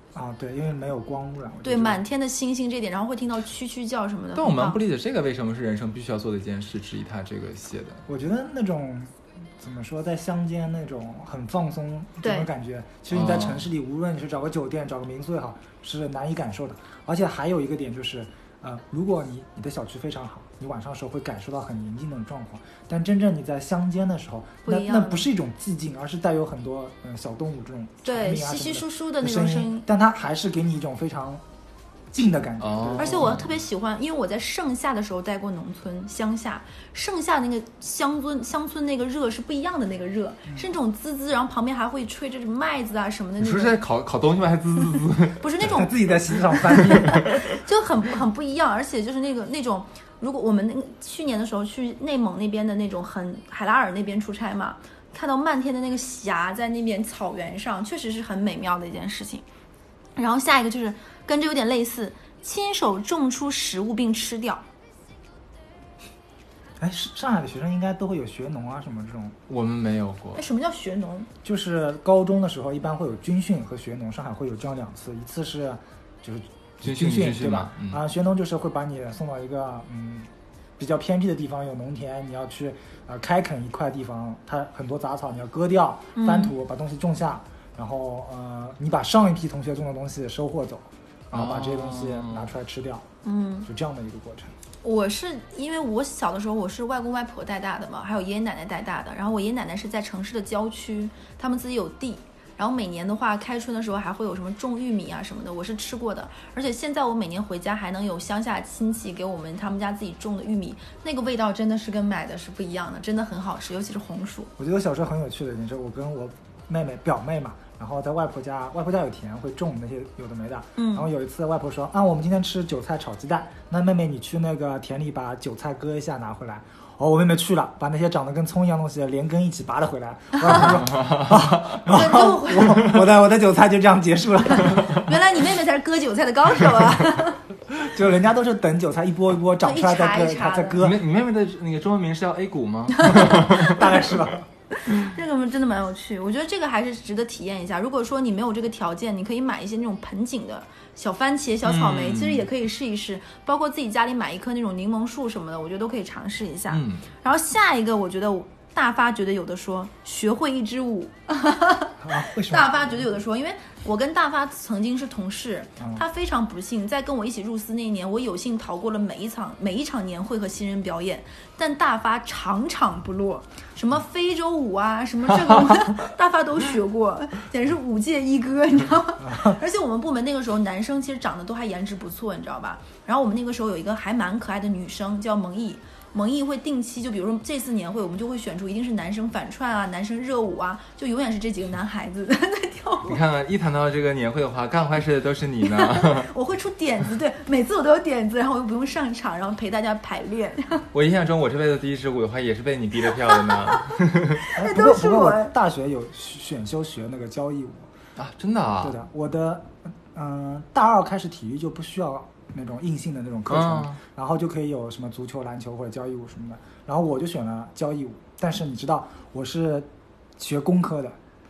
啊，对，因为没有光污染。我觉对得满天的星星这点，然后会听到蛐蛐叫什么的。但我蛮很不棒理解这个为什么是人生必须要做的一件事之一，他这个写嗯的。我觉得那种怎么说，在乡间那种很放松这对种感觉，其实你在哦城市里，无论你是找个酒店、找个民宿也好，是难以感受的。而且还有一个点就是，呃，如果你你的小区非常好，你晚上的时候会感受到很宁静的状况。但真正你在乡间的时候，不那一样那了不是一种寂静，而是带有很多嗯小动物这种对蝉鸣啊稀稀什疏么疏的的那种声声音。，但它还是给你一种非常静的感觉。哦 对而且我特别喜欢，因为我在盛夏的时候待过农村乡下，盛夏那个乡村乡村那个热是不一样的那个热，是那种滋滋，然后旁边还会吹着麦子啊什么的嗯你那说是在种，烤烤东西吗？还滋滋滋？ 不是那我种自己在席上翻页，就很很不一样，而且就是那个那种，如果我们那个去年的时候去内蒙那边的那种很海拉尔那边出差嘛，看到漫天的那个霞在那边草原上，确实是很美妙的一件事情。然后下一个就是跟这有点类似，亲手种出食物并吃掉。哎，是上海的学生应该都会有学农啊什么这种。我们没有过哎，。什么叫学农？就是高中的时候，一般会有军训和学农，上海会有这样两次，一次是就是军训军军训对吧？嘛嗯啊，学农就是会把你送到一个嗯比较偏僻的地方，有农田，你要去呃开垦一块地方，它很多杂草，你要割掉、翻土，把东西种下，然后呃你把上一批同学种的东西收获走，然后把这些东西哦拿出来吃掉，嗯，就这样的一个过程。我是因为我小的时候我是外公外婆带大的嘛，还有爷爷奶奶带大的。然后我爷爷奶奶是在城市的郊区，他们自己有地。然后每年的话，开春的时候还会有什么种玉米啊什么的，我是吃过的。而且现在我每年回家还能有乡下亲戚给我们他们家自己种的玉米，那个味道真的是跟买的是不一样的，真的很好吃，尤其是红薯。我觉得我小时候很有趣的一件事，我跟我妹妹表妹嘛，然后在外婆家，外婆家有田，会种那些有的没的。嗯然后有一次，外婆说啊，我们今天吃韭菜炒鸡蛋，那妹妹你去那个田里把韭菜割一下拿回来。哦，我妹妹去了，把那些长得跟葱一样的东西连根一起拔 了回来。外婆说，啊、然后我我的我的韭菜就这样结 束了。原来你妹妹才是割韭菜的高手啊！就人家都是等韭菜一波一波长出来再就割，一茬一茬的再你割，妹你妹妹的那个中文名是叫 A 股吗？大概是吧。这个真的蛮有趣，我觉得这个还是值得体验一下。如果说你没有这个条件，你可以买一些那种盆景的小番茄、小草莓，嗯其实也可以试一试。包括自己家里买一棵那种柠檬树什么的，我觉得都可以尝试一下。嗯，然后下一个，我觉得我大发觉得有的说，学会一支舞。啊，为什大么？发绝对有的说，因为我跟大发曾经是同事，嗯他非常不幸，在跟我一起入司那一年，我有幸逃过了每一场每一场年会和新人表演，但大发场场不落，什么非洲舞啊，什么这个舞 大发都学过，简直是舞界一哥，你知道吗？而且我们部门那个时候男生其实长得都还颜值不错，你知道吧？然后我们那个时候有一个还蛮可爱的女生叫蒙毅。蒙毅会定期，就比如说这次年会，我们就会选出一定是男生反串啊，男生热舞啊，就永远是这几个男孩子 在跳舞。你看啊看，一谈到这个年会的话，干坏事的都是你呢。 我会出点子，对，每次我都有点子，然后我又不用上场，然后陪大家排练。我印象中，我这辈子第一支舞的话，也是被你逼着跳的呢。 哎不那过都是不过我我大学有选修学那个交谊舞，啊，真的啊？对的，我的嗯、大二开始体育就不需要那种硬性的那种课程，啊然后就可以有什么足球、篮球或者交谊舞什么的。然后我就选了交谊舞，但是你知道我是学工科的，